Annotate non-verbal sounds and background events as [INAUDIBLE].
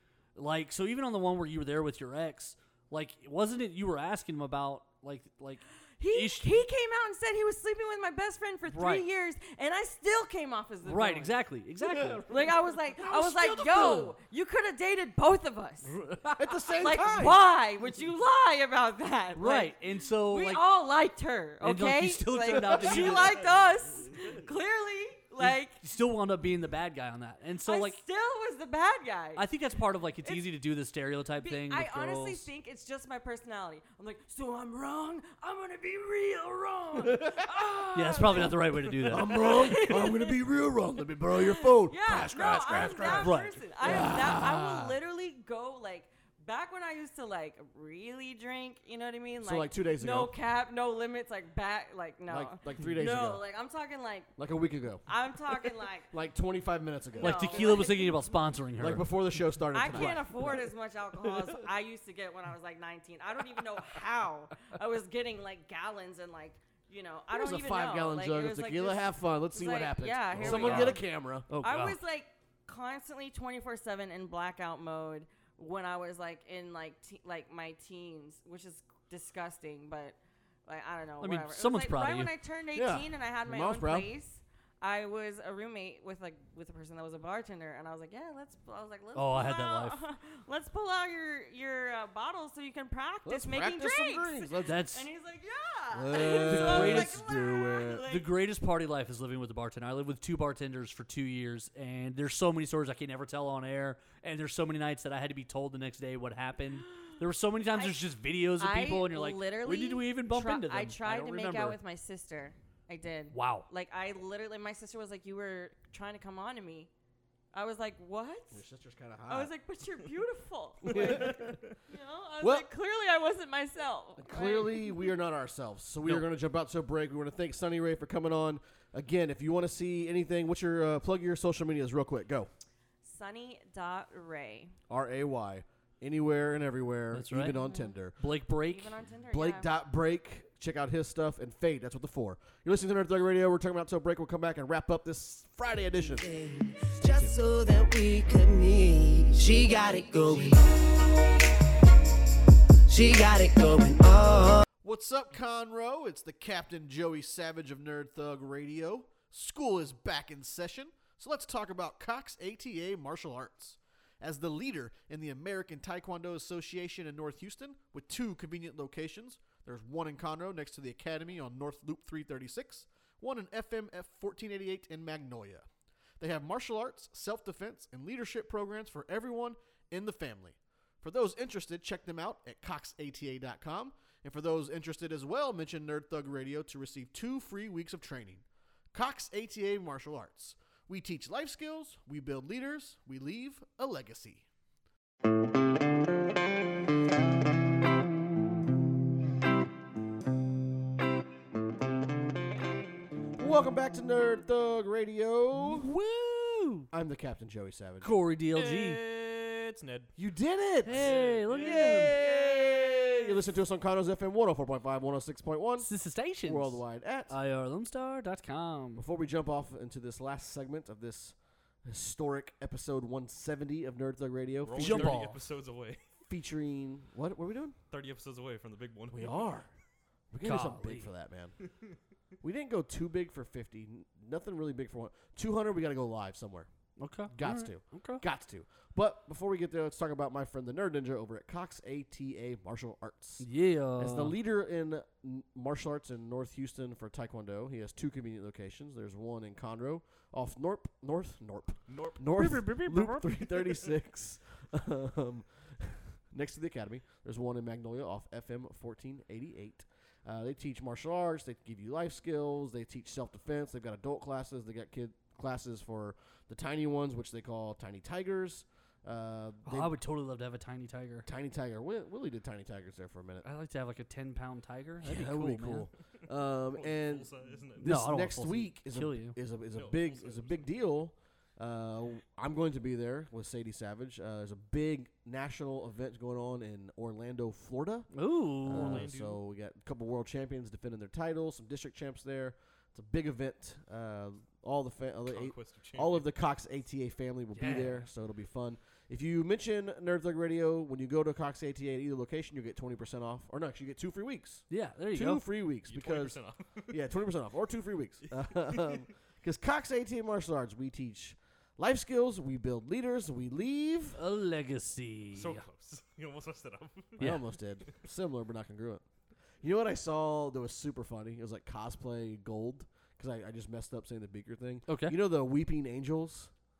Like so even on the one where you were there with your ex, like wasn't it you were asking him about like like He, ish- he came out and said he was sleeping with my best friend for three Right. years, and I still came off as the Right, villain. [LAUGHS] exactly. Exactly. Like I was like, I was still like, the yo, villain." you could have dated both of us. At [LAUGHS] the same like, time, why would you lie about that? Like, right. And so we like all liked her, And, okay? like, you still turned out to be she the- liked us, clearly. Like, you still wound up being the bad guy on that. And so I like still was the bad guy. I think that's part of like it's, easy to do the stereotype Be- thing. I with honestly girls. think it's just my personality. I'm like, so I'm wrong. I'm gonna be real wrong. Ah. [LAUGHS] Yeah, that's probably not the right way to do that. I'm wrong. I'm gonna be real wrong. Let me borrow your phone. [LAUGHS] Yeah, Crash, no, crash, I'm crash, that crash. Ah. Right. person. I am that. I will literally go like back when I used to like really drink. You know what I mean? So, like, two days No ago. cap, no limits. Like back, like no, Like like three days no, ago, like, like I'm talking like a week ago, I'm talking like like 25 minutes ago, [LAUGHS] like No. tequila was thinking about sponsoring her. like before the show started. I tonight. can't afford as much alcohol as I used to get when I was like 19. I don't even know how I was getting like gallons and like you know I Here's don't a even know. five-gallon like, jug it of was, like, tequila. just- Have fun. Let's it's see what like, happens. yeah, here we Someone go. get a camera. oh, I God. was like constantly 24 7 in blackout mode when I was like in like te- like my teens, which is disgusting, but like I don't know. mean, whatever. It was, someone's like, proud of right you. when I turned 18 Yeah. and I had Your my mom's own proud. place. I was a roommate with like with a person that was a bartender, and I was like, "Yeah, let's." I was like, let's Oh, I pull had that out- life. [LAUGHS] let's pull out your your uh, bottles so you can practice Let's making practice some drinks." drinks. [LAUGHS] Let's- that's And he's like, "Yeah." [LAUGHS] Let's I was Let's do "Ah," it. like- the greatest party life is living with a bartender. I lived with two bartenders for two years, and there's so many stories I can never tell on air. And there's so many nights that I had to be told the next day what happened. There were so many times there's just videos of people, and you're like, literally when did we even bump tri- into them? I tried don't to remember. make out with my sister. I did. Wow. Like I literally, my sister was like, "You were trying to come on to me." I was like, "What?" Your sister's kind of I hot. [LAUGHS] [LAUGHS] was like, "But you're beautiful." Like, you know, I was Well- like, clearly I wasn't myself. right? Clearly, we are not ourselves. So we are Nope. going to jump out to a break. We want to thank Sunny Ray for coming on. Again, if you want to see anything, what's your uh, plug your social medias real quick? Go. Sunny dot Ray. R A Y. Anywhere and everywhere, That's even right. on Tinder. Blake Break. Even on Tinder. [LAUGHS] Blake yeah. dot break. Check out his stuff and fade. That's what the four. You're listening to Nerd Thug Radio. We're talking about till break. We'll come back and wrap up this Friday edition. Just so that we could meet. She got it going on. She got it going Oh. on. What's up, Conroe? It's the Captain Joey Savage of Nerd Thug Radio. School is back in session, so let's talk about Cox ATA Martial Arts. As the leader in the American Taekwondo Association in North Houston, with two convenient locations, there's one in Conroe next to the Academy on North Loop 336, one in FMF 1488 in Magnolia. They have martial arts, self defense, and leadership programs for everyone in the family. For those interested, check them out at coxata.com. And for those interested as well, mention Nerd Thug Radio to receive two free weeks of training. Cox ATA Martial Arts. We teach life skills, we build leaders, we leave a legacy. Welcome back to Nerd Thug Radio. Woo! I'm the Captain Joey Savage. Corey DLG. It's Ned. You did it! Hey, look at him. Yay! You listen to us on Condos FM 104.5, 106.1, It's the station. worldwide at. Uh, IRLonestar.com. Before we jump off into this last segment of this historic episode 170 of Nerd Thug Radio, We're fe- only Jump 30 off. episodes away. [LAUGHS] featuring what? What are we doing? 30 episodes away from the big one. [LAUGHS] We are. We're gonna do something Golly. big for that, man. we didn't go too big for 50. n- Nothing really big for one. 200, we got to go live somewhere. Okay. Gots alright, to. Okay. Gots to. But before we get there, let's talk about my friend the Nerd Ninja over at Cox ATA Martial Arts. Yeah. Oh, As the leader in n- martial arts in North Houston for Taekwondo, he has two convenient locations. There's one in Conroe off Norp, North, Norp, Norp. North Loop 336, [LAUGHS] um, [LAUGHS] next to the academy. There's one in Magnolia off FM 1488. Uh, they teach martial arts. They give you life skills. They teach self defense. They've got adult classes. They got kid classes for the tiny ones, which they call tiny tigers. Uh, Oh, they, I would totally love to have a tiny tiger. tiny tiger. Wi- Willie did tiny tigers there for a minute. I'd like to have like a 10 pound tiger. That'd Yeah, be cool. would man. cool. [LAUGHS] Um, and Full size, isn't it? No, this I don't want next full seat. week is Kill a, you. is a is a No, big full is a size. big deal. Uh, I'm going to be there with Sadie Savage. Uh, there's a big national event going on in Orlando, Florida. Ooh. Uh, Orlando. so we got a couple world champions defending their titles, some district champs there. It's a big event. Uh, all the fa- all the eight, Conquest of all of Champions. the Cox ATA family will Yeah. be there, so it'll be fun. If you mention Nerd Thug Radio when you go to Cox ATA at either location, you get 20% off. Or no, actually, you get two free weeks. Yeah, there you Two go. free weeks You because [LAUGHS] 20% off. yeah, twenty percent off or two free [LAUGHS] weeks. Because Cox ATA Martial Arts, we teach life skills, we build leaders, we leave. a legacy. so close. [LAUGHS] You almost messed it up. [LAUGHS] I Yeah. almost did. Similar but not congruent. You know what I saw that was super funny? It was like cosplay gold because I, I just messed up saying the beaker thing. Okay. You know the Weeping Angels